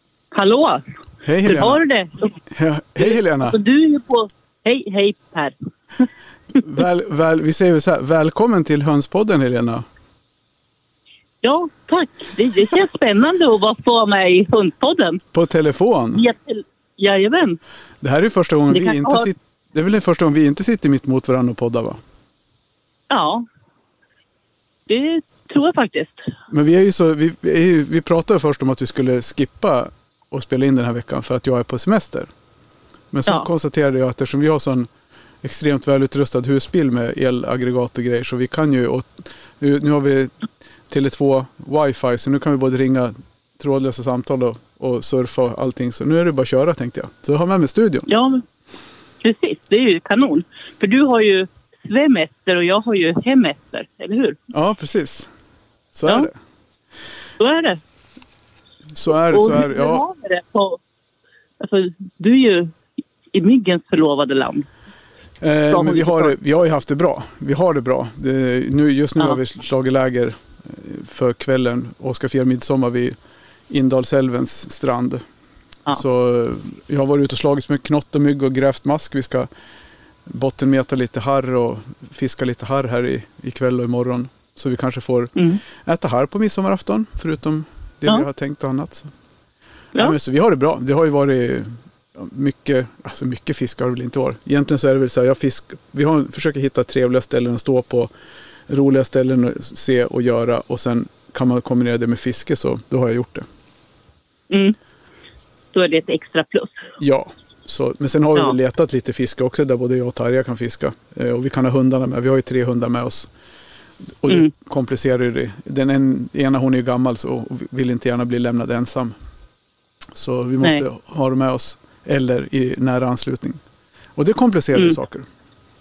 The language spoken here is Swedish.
Hallå! Hej Hur Helena. har du det? He- Hej Helena. Alltså, du är ju på... Hej, hej Per. Väl, väl, vi säger så här, välkommen till Hönspodden Helena. Ja, tack. Det, det känns spännande att vara få med i Hundpodden. På telefon. Jätte... Jajamän. Det här är första gången Det vi inte har- sitter... Det är väl den första gången vi inte sitter mitt mot varandra och poddar va? Ja. Det tror jag faktiskt. Men vi är ju så, vi, är ju, vi pratade först om att vi skulle skippa och spela in den här veckan för att jag är på semester. Men så Ja. konstaterade jag att eftersom vi har sån extremt välutrustad husbil med elaggregat och grejer så vi kan ju, och nu, nu har vi Tele2 wifi så nu kan vi både ringa trådlösa samtal och, och surfa och allting. Så nu är det bara att köra tänkte jag. Så jag har med mig studion. Ja, precis. Det är ju kanon. För du har ju svemester och jag har ju hemester, eller hur? Ja, precis. Så Ja. är det. Så är det. Så är det. och Så är det. Ja. har vi det på... Alltså, du är ju i myggens förlovade land. Eh, men vi har, vi har ju haft det bra. Vi har det bra. Det, nu, just nu Ja. har vi slagit läger eh, för kvällen och ska fira midsommar vid Indalsälvens strand. Ja. Så eh, jag har varit ute och slagits med knott och mygg och grävt mask. Vi ska bottenmeta lite harr och fiska lite harr här i, ikväll och imorgon. Så vi kanske får Mm. äta harr på midsommarafton förutom det Ja. vi har tänkt och annat. Så. Ja. Men så vi har det bra. Det har ju varit mycket, alltså mycket fisk har det väl inte varit. Egentligen så är det väl så här, jag fisk, vi har, försöker hitta trevliga ställen att stå på, roliga ställen att se och göra och sen kan man kombinera det med fiske så då har jag gjort det. Mm. Då är det ett extra plus. Ja, så, men sen har vi Ja. letat lite fiske också där både jag och Tarja kan fiska. Eh, och vi kan ha hundarna med. Vi har ju tre hundar med oss. Och det Mm. komplicerar ju det. Den en, ena hon är ju gammal så och vill inte gärna bli lämnad ensam. Så vi måste Nej. ha dem med oss. Eller i nära anslutning. Och det komplicerar ju Mm. saker.